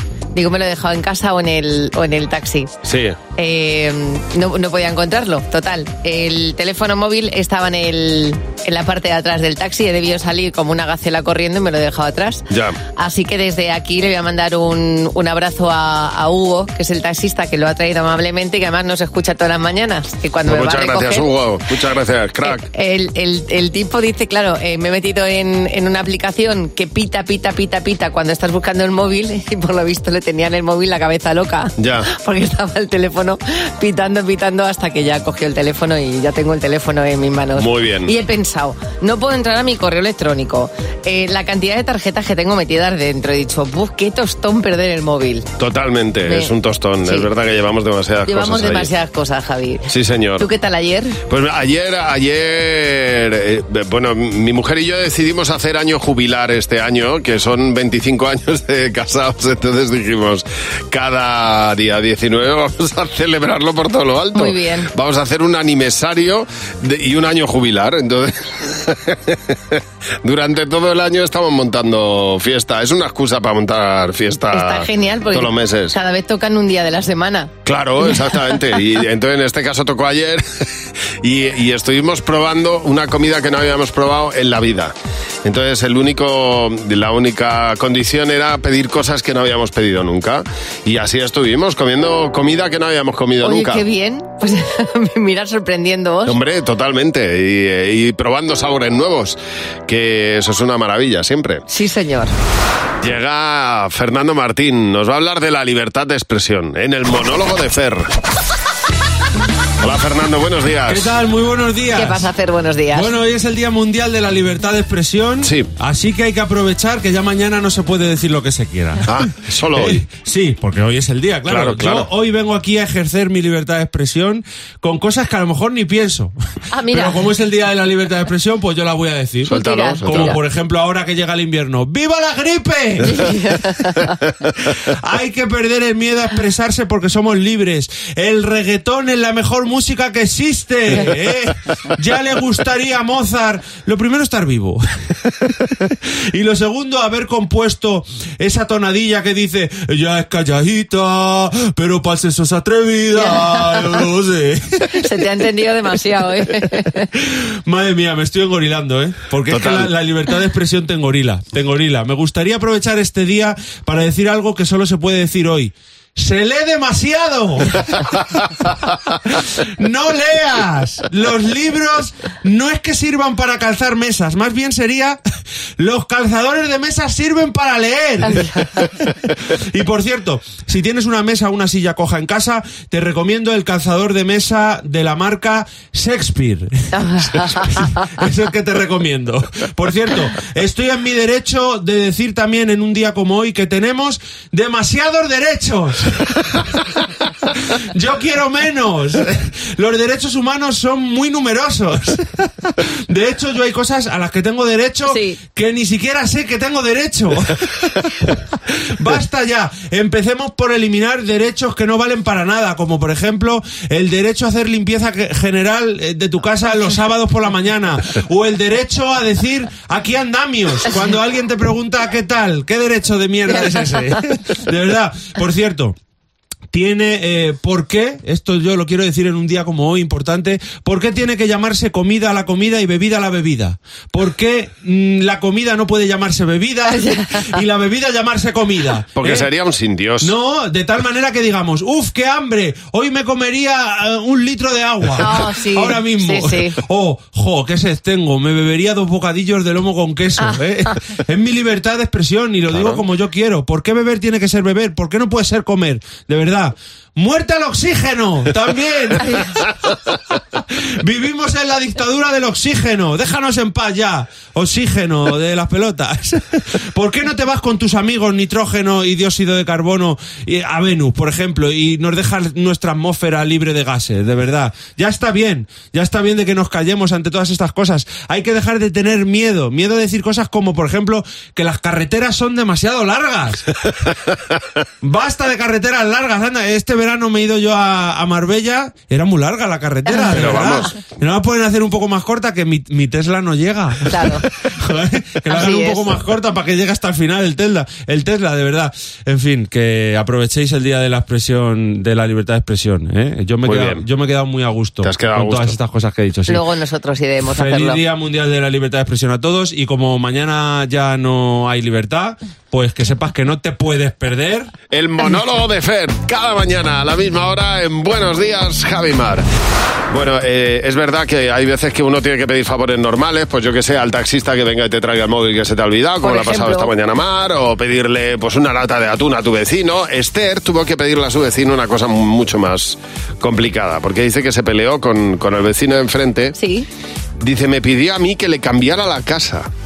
Digo, me lo he dejado en casa o en el, o en el taxi. Sí. Eh, no, no podía encontrarlo, total. El teléfono móvil estaba en, el, en la parte de atrás del taxi, he debido salir como una gacela corriendo y me lo he dejado atrás. Ya. Así que desde aquí le voy a mandar un, un abrazo a, a Hugo, que es el taxista que lo ha traído amablemente y que además nos escucha todas las mañanas. Que cuando Pues me va muchas a recoger, gracias, Hugo. Muchas gracias, crack. El, el- el tipo dice, claro, eh, me he metido en, en una aplicación que pita, pita, pita, pita cuando estás buscando el móvil y por lo visto le tenían el móvil la cabeza loca. Ya. Porque estaba el teléfono pitando, pitando hasta que ya cogió el teléfono y ya tengo el teléfono en mis manos. Muy bien. Y he pensado, no puedo entrar a mi correo electrónico. Eh, la cantidad de tarjetas que tengo metidas dentro, he dicho, "Buf, qué tostón perder el móvil. Totalmente, Sí. es un tostón. Sí. Es verdad que llevamos demasiadas Llevamos cosas. ahí. demasiadas cosas, Javi. Sí, señor. ¿Tú qué tal ayer? Pues ayer, ayer, eh, bueno, mi mujer y yo decidimos hacer año jubilar este año, que son 25 años de casados, entonces dijimos, cada día 19 vamos a celebrarlo por todo lo alto. Muy bien. Vamos a hacer un aniversario de- y un año jubilar, entonces durante todo el año estamos montando fiesta, es una excusa para montar fiesta Está genial porque todos los meses. cada vez tocan un día de la semana. Claro, exactamente. Y entonces en este caso tocó ayer y, y estuvimos probando una comida que no habíamos probado en la vida. Entonces el único, la única condición era pedir cosas que no habíamos pedido nunca. Y así estuvimos comiendo comida que no habíamos comido Oye, nunca. qué bien. Pues mirar sorprendiéndoos. Hombre, totalmente. Y, eh, y probando sabores nuevos, que eso es una maravilla siempre. Sí, señor. Llega Fernando Martín, nos va a hablar de la libertad de expresión en el monólogo de Fer. Hola Fernando, buenos ¿Qué días. tal? Muy buenos días. ¿Qué vas a hacer? Buenos días. Bueno, hoy es el Día Mundial de la Libertad de Expresión. Sí. Así que hay que aprovechar que ya mañana no se puede decir lo que se quiera. Ah, solo hoy. Eh, Sí, porque hoy es el día, claro. Claro, claro. Yo hoy vengo aquí a ejercer mi libertad de expresión con cosas que a lo mejor ni pienso. Ah, mira. Pero como es el día de la libertad de expresión, pues yo la voy a decir. Suéltalo, Mira, suéltalo. Como por ejemplo ahora que llega el invierno. ¡Viva la gripe! Hay que perder el miedo a expresarse porque somos libres. El reggaetón es la mejor música que existe. ¿eh? Ya le gustaría a Mozart. Lo primero estar vivo. Y lo segundo, haber compuesto esa tonadilla que dice, ella es calladita, pero para eso es atrevida. Yo no sé. Se te ha entendido demasiado, ¿eh? Madre mía, me estoy engorilando, ¿eh? Porque es que Total. la, la libertad de expresión te engorila, te engorila. Me gustaría aprovechar este día para decir algo que solo se puede decir hoy. ¡Se lee demasiado! ¡No leas! Los libros no es que sirvan para calzar mesas, más bien sería los calzadores de mesas sirven para leer. Y por cierto, si tienes una mesa o una silla coja en casa, te recomiendo el calzador de mesa de la marca Shakespeare. es el que te recomiendo. Por cierto, estoy en mi derecho de decir también en un día como hoy que tenemos demasiados derechos. Yo quiero menos. Los derechos humanos son muy numerosos. De hecho, yo hay cosas a las que tengo derecho Sí. que ni siquiera sé que tengo derecho. Basta ya. Empecemos por eliminar derechos que no valen para nada, como por ejemplo el derecho a hacer limpieza que- general eh, de tu casa los sábados por la mañana, o el derecho a decir aquí andamios cuando alguien te pregunta qué tal, qué derecho de mierda es ese. De verdad. Por cierto. Tiene eh, por qué, esto yo lo quiero decir en un día como hoy importante, por qué tiene que llamarse comida a la comida y bebida a la bebida. ¿Por qué mm, la comida no puede llamarse bebida y la bebida llamarse comida? Porque ¿Eh? sería un sin Dios. No, de tal manera que digamos, uff, qué hambre, hoy me comería eh, un litro de agua. Ah, sí, Ahora mismo. sí, sí. O, jo, qué sed tengo, me bebería dos bocadillos de lomo con queso. Ah. ¿eh? es mi libertad de expresión y lo digo como yo quiero. ¿Por qué beber tiene que ser beber? ¿Por qué no puede ser comer? De verdad. ¡Muerte al oxígeno! También. Vivimos en la dictadura del oxígeno. Déjanos en paz ya. Oxígeno de las pelotas. ¿Por qué no te vas con tus amigos nitrógeno y dióxido de carbono eh, a Venus, por ejemplo, y nos dejas nuestra atmósfera libre de gases? De verdad. Ya está bien. Ya está bien de que nos callemos ante todas estas cosas. Hay que dejar de tener miedo. Miedo a decir cosas como, por ejemplo, que las carreteras son demasiado largas. Basta de carreteras largas. Anda, este verano me he ido yo a, a Marbella. Era muy larga la carretera. Pero de verdad. vamos. No la pueden hacer un poco más corta que mi, mi Tesla no llega. Claro. Joder, que la Así hagan un es. poco más corta para que llegue hasta el final el Tesla. El Tesla, de verdad. En fin, que aprovechéis el día de la expresión, de la libertad de expresión. ¿eh? Yo, me he Muy quedado, bien. yo me he quedado muy a gusto Te has quedado a con todas gusto. estas cosas que he dicho. sí. Luego nosotros iremos a Feliz hacerlo. Día Mundial de la Libertad de Expresión a todos y como mañana ya no hay libertad, pues que sepas que no te puedes perder. El monólogo de Fer, cada mañana a la misma hora en Buenos Días, Javi Mar. Bueno, eh, es verdad que hay veces que uno tiene que pedir favores normales, pues yo que sé, al taxista que venga y te traiga el móvil que se te ha olvidado, como Por le ha pasado ejemplo. esta mañana a Mar, o pedirle pues una lata de atún a tu vecino. Esther tuvo que pedirle a su vecino una cosa mucho más complicada, porque dice que se peleó con, con el vecino de enfrente. Sí. Dice, me pidió a mí que le cambiara la casa.